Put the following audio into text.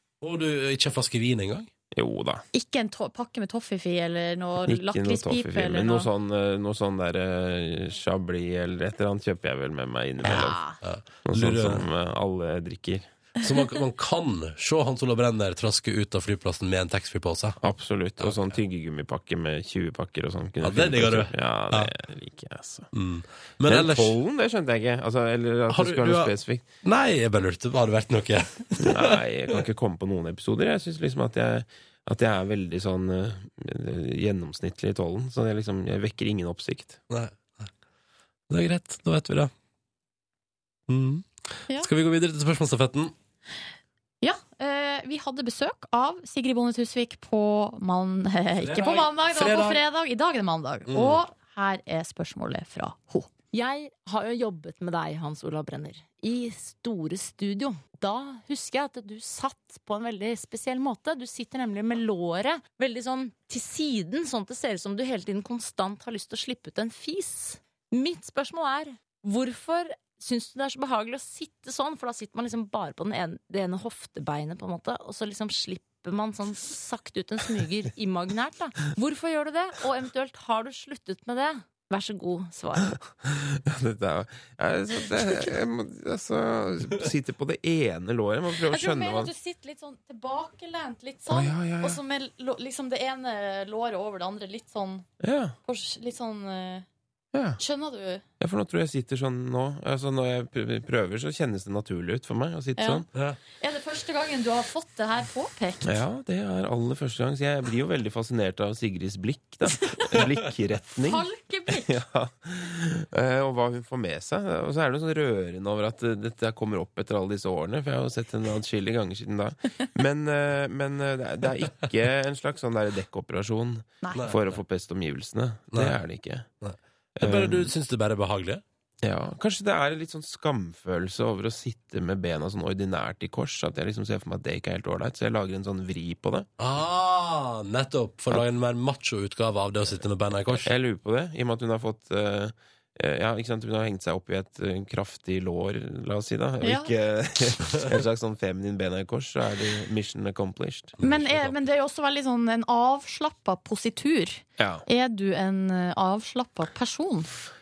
Og du ikke en flaske vin engang? Jo da. Ikke en to pakke med toffifee eller noe Ikke noe lakrispipe? toffifee, eller Men noe noe sånn, eh, noe sånn der eh, chablis eller et eller annet kjøper jeg vel med meg innimellom. Noe sånt Lurer- som eh, alle drikker. Så man, man kan se Hans Olav Brenner traske ut av flyplassen med en taxfree-pose? Absolutt. Og sånn tyggegummipakke med 20 pakker og sånn. kunne Ja, det jeg digger finne på å kjøpe. du. Mm. Ja, det liker jeg, altså. Men Men, ellers- tollen, det skjønte jeg ikke. Altså, eller at Har det du- skulle du være har- noe spesifikt. Nei, jeg bare lurte. Har det vært noe? Nei, jeg kan ikke komme på noen episoder. Jeg syns liksom at jeg, at jeg er veldig sånn eh, gjennomsnittlig i tollen. Så jeg liksom, jeg vekker ingen oppsikt. Nei. Det er greit, da vet vi det. Mm. Ja. Skal vi gå videre til spørsmålsstafetten? Ja, eh, vi hadde besøk av Sigrid Bonde Tusvik på man... Ikke på Fredag. mandag, det var på Fredag. fredag. I dag er det mandag. Mm. Og her er spørsmålet fra henne. Jeg har jo jobbet med deg, Hans Olav Brenner, i store studio. Da husker jeg at du satt på en veldig spesiell måte. Du sitter nemlig med låret veldig sånn til siden, sånn at det ser ut som du hele tiden konstant har lyst til å slippe ut en fis. Mitt spørsmål er hvorfor syns du det er så behagelig å sitte sånn? For da sitter man liksom bare på den ene, det ene hoftebeinet, på en måte, og så liksom slipper man sånn sakte ut en smyger imaginært, da. Hvorfor gjør du det? Og eventuelt, har du sluttet med det? Vær så god, svar. Dette er jo jeg- så det- jeg må- Altså Sitter på det ene låret. Man prøver å Jeg tror skjønne mer hva at du sitter litt sånn tilbakelent, litt sånn. Å, ja, ja, ja. Og så med lo- liksom det ene låret over det andre, litt sånn ja, kors- Litt sånn eh, ja. Skjønner du? ja, for nå tror jeg jeg sitter sånn nå. Altså Når jeg pr- prøver, så kjennes det naturlig ut for meg å sitte Ja. sånn. Er det første gangen du har fått det her påpekt? Ja, det er aller første gang. Så jeg blir jo veldig fascinert av Sigrids blikk, da. Blikkretning. Falkeblikk! Ja. Eh, Og hva hun får med seg. Og så er det jo sånn rørende over at eh, dette kommer opp etter alle disse årene, for jeg har jo sett henne adskillige ganger siden da. Men, eh, men eh, det er- det er ikke en slags sånn der dekkoperasjon Nei. for å få best omgivelsene. Det Nei. er det ikke. Nei. Det er bare, du Um, syns det bare er behagelig? Ja, Kanskje det er en litt sånn skamfølelse over å sitte med bena sånn ordinært i kors. At jeg liksom ser for meg at det ikke er helt ålreit, så jeg lager en sånn vri på det. Ah, nettopp! For å lage en mer macho utgave av det å sitte med beina i kors. Jeg lurer på det, i og med at hun har fått eh, eh, ja, ikke sant? Hun har hengt seg opp i et eh, kraftig lår, la oss si, da. Og Ja. ikke en slags sånn feminin bena i kors, så er det mission accomplished. Men, er, men det er jo også veldig sånn en avslappa positur. Ja. Er du en eh, avslappa person?